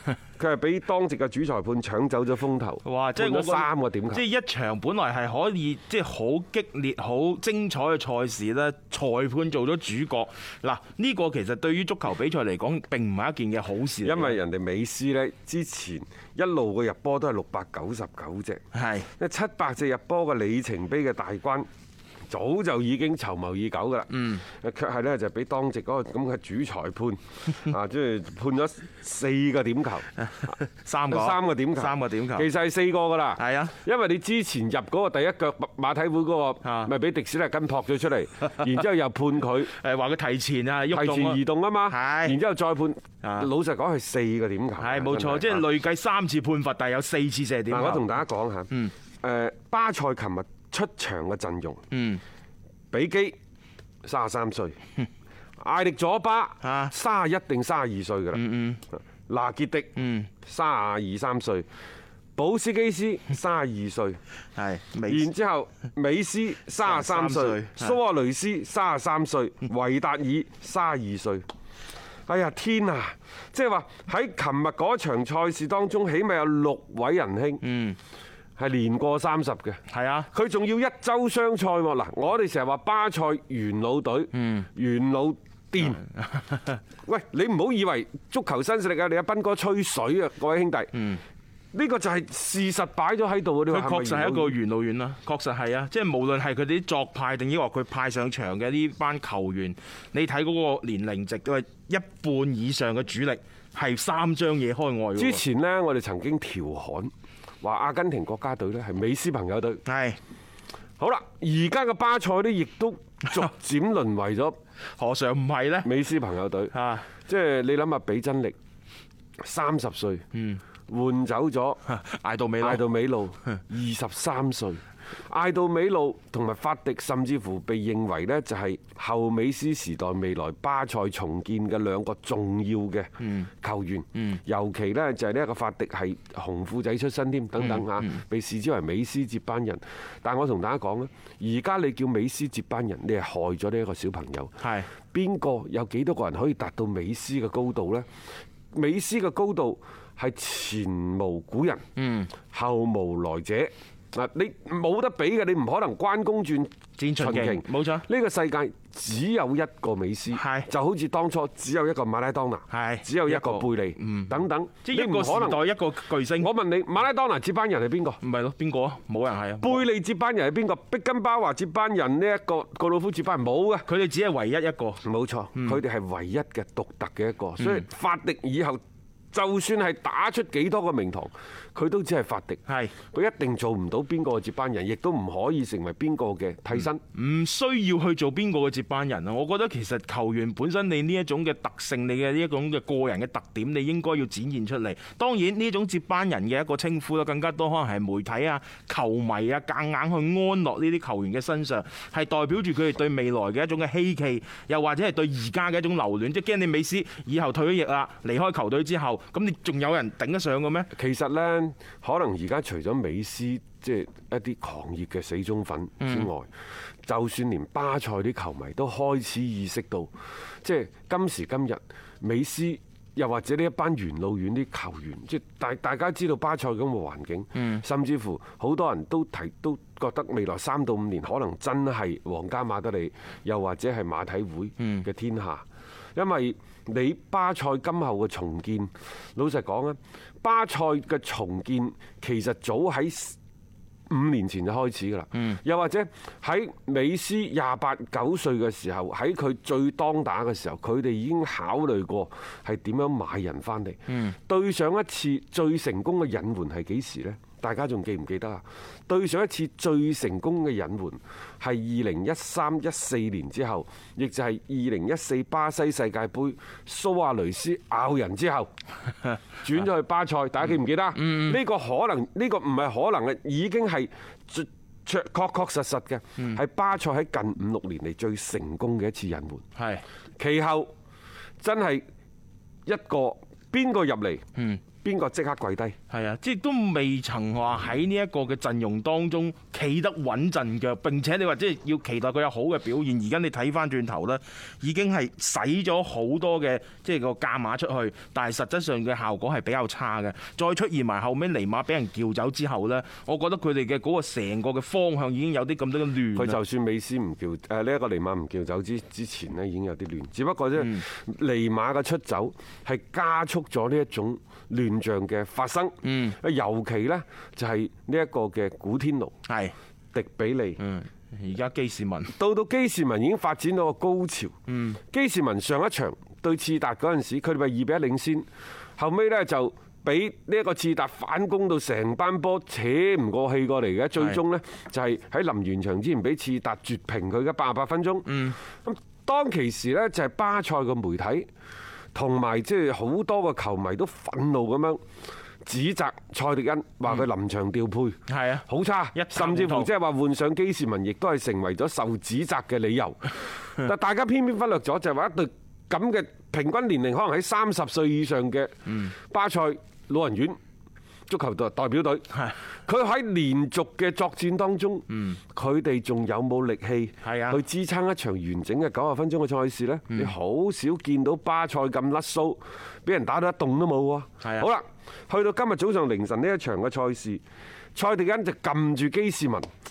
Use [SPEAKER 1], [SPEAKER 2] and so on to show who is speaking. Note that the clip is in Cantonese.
[SPEAKER 1] 佢係俾當值嘅主裁判搶走咗風頭，
[SPEAKER 2] 哇！即係
[SPEAKER 1] 判咗
[SPEAKER 2] 我覺得
[SPEAKER 1] 三啊個點球
[SPEAKER 2] 即。係一場本來係可以即係好激烈、好精彩嘅賽事咧，裁判做咗主角。嗱，呢個其實對於足球比賽嚟講並唔係一件嘅好事嚟嘅。
[SPEAKER 1] 因為人哋美斯呢，之前一路嘅入波都係六百九十九隻，
[SPEAKER 2] 係
[SPEAKER 1] 因七百隻入波嘅里程碑嘅大關。早就已經籌謀已久㗎啦，嗯，卻係呢，就俾當值嗰個咁嘅主裁 判啊，即係判咗四個點球，
[SPEAKER 2] 三個
[SPEAKER 1] 三個點球，
[SPEAKER 2] 三個點球
[SPEAKER 1] 其實係四個㗎啦，
[SPEAKER 2] 係啊，
[SPEAKER 1] 因為你之前入嗰個第一腳馬體會嗰
[SPEAKER 2] 啊
[SPEAKER 1] 個，咪俾迪斯利根撲咗 出嚟，然之後又判佢。
[SPEAKER 2] 誒話佢提前啊，喐
[SPEAKER 1] 提
[SPEAKER 2] 動
[SPEAKER 1] 前移動啊嘛，
[SPEAKER 2] 係
[SPEAKER 1] 然之後再判，
[SPEAKER 2] 啊
[SPEAKER 1] 老實講係四個點球。
[SPEAKER 2] 係冇錯，即
[SPEAKER 1] 啊真
[SPEAKER 2] 係累計三次判罰，但係有四次射點啊
[SPEAKER 1] 嗱，
[SPEAKER 2] 球。
[SPEAKER 1] 啊我同大家講下，誒巴塞琴日出場嘅陣容，
[SPEAKER 2] 嗯
[SPEAKER 1] 比基三十三歲，艾力佐巴
[SPEAKER 2] 啊
[SPEAKER 1] 三十一定三十二歲㗎啦，拿傑迪
[SPEAKER 2] 嗯
[SPEAKER 1] 三十二三歲，保斯基斯三十二歲。
[SPEAKER 2] 係
[SPEAKER 1] 然之後，美斯三十三嗯歲，
[SPEAKER 2] 係
[SPEAKER 1] 蘇亞雷斯三十三歲，維達爾三十二歲。哎呀天啊！即係話喺琴日嗰場賽事當中，起碼有六位仁兄，嗯，係年過三十嘅。
[SPEAKER 2] 係啊。
[SPEAKER 1] 佢仲要一周雙賽喎嗱，我哋成日話巴塞元老隊、元老店，喂，你唔好以為足球新勢力啊！你阿斌哥吹水啊，各位兄弟，呢個就係事實擺咗喺度嘅。啊呢
[SPEAKER 2] 佢
[SPEAKER 1] 個
[SPEAKER 2] 確
[SPEAKER 1] 係
[SPEAKER 2] 實
[SPEAKER 1] 咪元
[SPEAKER 2] 係一
[SPEAKER 1] 老
[SPEAKER 2] 個元老院啦，確實係啊！即係無論係佢哋啲作派定抑或佢派上場嘅呢班球員，你睇嗰個年齡值都係一半以上嘅主力係三張嘢開外
[SPEAKER 1] 之
[SPEAKER 2] 喎。
[SPEAKER 1] 前呢，我哋曾經調侃話阿根廷國家隊呢係美斯朋友隊。
[SPEAKER 2] 係
[SPEAKER 1] 好啦，而家嘅巴塞呢，亦都逐漸淪為咗
[SPEAKER 2] 何嘗唔係呢？
[SPEAKER 1] 美斯朋友隊。
[SPEAKER 2] 啊，
[SPEAKER 1] 即係你諗下，比真力三十歲，換走 咗
[SPEAKER 2] 捱嗯到尾啦
[SPEAKER 1] 艾！杜美 路，二十三歲。艾杜美路同埋法迪，甚至乎被認為呢就係後美斯時代未來巴塞重建嘅兩個重要嘅
[SPEAKER 2] 嗯
[SPEAKER 1] 球員。尤其呢就係呢一個法迪係紅褲仔出身添，等等
[SPEAKER 2] 嗯
[SPEAKER 1] 嚇，被視之為美斯接班人。但我同大家講啊咧，而家你叫美斯接班人，你係害咗呢一個小朋友。
[SPEAKER 2] 係
[SPEAKER 1] 邊個有幾多個人可以達到美斯嘅高度呢？美斯嘅高度係前無古人，嗯，後無來者。嗱，你冇得比嘅，你唔可能關公傳
[SPEAKER 2] 戰秦瓊冇錯
[SPEAKER 1] 呢個世界只有一個美斯，
[SPEAKER 2] 係
[SPEAKER 1] 就好似當初只有一個馬拉當拿，
[SPEAKER 2] 係
[SPEAKER 1] 只有一個
[SPEAKER 2] 一個嗯
[SPEAKER 1] 貝利，等等，
[SPEAKER 2] 即
[SPEAKER 1] 你
[SPEAKER 2] 係一
[SPEAKER 1] 唔
[SPEAKER 2] 個
[SPEAKER 1] 可
[SPEAKER 2] 時
[SPEAKER 1] 能。
[SPEAKER 2] 代一個巨星，
[SPEAKER 1] 我問你，馬拉當拿接班人係邊個？
[SPEAKER 2] 唔係咯，邊個啊？冇人係啊！
[SPEAKER 1] 貝利接班人係邊個？碧根巴華接班人呢一個，個老夫接班人冇嘅。
[SPEAKER 2] 佢哋只係唯一一個。
[SPEAKER 1] 冇錯，佢哋係唯一嘅獨特嘅一個，所以法迪以後就算係打出幾多個名堂，佢都只係法迪。
[SPEAKER 2] 係
[SPEAKER 1] 佢一定做唔到邊個嘅接班人，亦都唔可以成為邊個嘅替身。
[SPEAKER 2] 唔需要去做邊個嘅接班人啊！我覺得其實球員本身你呢一種嘅特性，你嘅呢一種嘅個人嘅特點，你應該要展現出嚟。當然呢種接班人嘅一個稱呼啦，更加多可能係媒體啊、球迷啊，夾硬去安落呢啲球員嘅身上，係代表住佢哋對未來嘅一種嘅希冀，又或者係對而家嘅一種留戀，即係驚你美斯以後退咗役啊啦，離開球隊之後，咁你仲有人頂得上嘅咩？
[SPEAKER 1] 其實呢，可能而家除咗美斯即係一啲狂熱嘅死忠粉之外，就算連巴塞啲球迷都開始意識到，即係今時今日美斯。又或者呢一班元老院啲球員，即係大大家知道巴塞咁嘅環境，甚至乎好多人都提都覺得未來三到五年可能真係皇家馬德里，又或者係馬體會嘅天下。因為你巴塞今後嘅重建，老實講啊，巴塞嘅重建其實早喺五年前就開始㗎啦。又或者喺美斯廿八九歲嘅時候，喺佢最當打嘅時候，佢哋已經考慮過係點樣買人翻嚟。對上一次最成功嘅引援係幾時呢？大家仲記唔記得啊？對上一次最成功嘅引援係二零一三一四年之後，亦就係二零一四巴西世界盃蘇亞雷斯咬人之後。轉咗去巴塞，大家記唔記得啊？呢個可能，呢個唔係可能嘅，已經係最確確確實實嘅，係巴塞喺近五六年嚟最成功嘅一次引援。
[SPEAKER 2] 係
[SPEAKER 1] 其後真係一個邊個入嚟，邊邊個即刻跪低？
[SPEAKER 2] 係啊，即係都未曾話喺呢一個嘅陣容當中企得穩陣腳，並且你話即係要期待佢有好嘅表現。而家你睇翻轉頭咧，已經係使咗好多嘅即係個價碼出去，但係實質上嘅效果係比較差嘅。再出現埋後尾尼馬俾人叫走之後呢，我覺得佢哋嘅嗰個成個嘅方向已經有啲咁多嘅亂啦。
[SPEAKER 1] 佢就算美斯唔叫誒呢一個尼馬唔叫走之之前呢，已經有啲亂。只不過啫，尼馬嘅出走係加速咗呢一種亂象嘅發生。嗯，尤其呢，就係呢一個嘅古天奴、
[SPEAKER 2] 係，
[SPEAKER 1] 迪比利。
[SPEAKER 2] 嗯，而家基士文
[SPEAKER 1] 到到基士文已經發展到個高潮。嗯，基士文上一場對刺達嗰陣時，佢哋咪二比一領先，後尾呢就。俾呢一個智達反攻到成班波扯唔過氣過嚟嘅，最終呢就係喺臨完場之前俾智達絕平佢嘅八十八分鐘。嗯，咁當其時呢，就係巴塞嘅媒體同埋即係好多個球迷都憤怒咁樣指責蔡迪恩話佢臨場調配
[SPEAKER 2] 嗯係啊
[SPEAKER 1] 好差
[SPEAKER 2] 一塌，糊塗
[SPEAKER 1] 甚至乎即係話換上基士文，亦都係成為咗受指責嘅 理由。但大家偏偏忽略咗，就係話一隊咁嘅平均年齡可能喺三十歲以上嘅巴塞老人院足球代代表隊，佢喺連續嘅作戰當中，佢哋仲有冇力氣
[SPEAKER 2] 係啊
[SPEAKER 1] 去支撐一場完整嘅九十分鐘嘅賽事呢？
[SPEAKER 2] 嗯
[SPEAKER 1] 你好少見到巴塞咁甩須，俾人打到一洞都冇
[SPEAKER 2] 係
[SPEAKER 1] 喎。
[SPEAKER 2] 啊
[SPEAKER 1] 好啦，去到今日早上凌晨呢一場嘅賽事。蔡迪恩就撳住基士 文，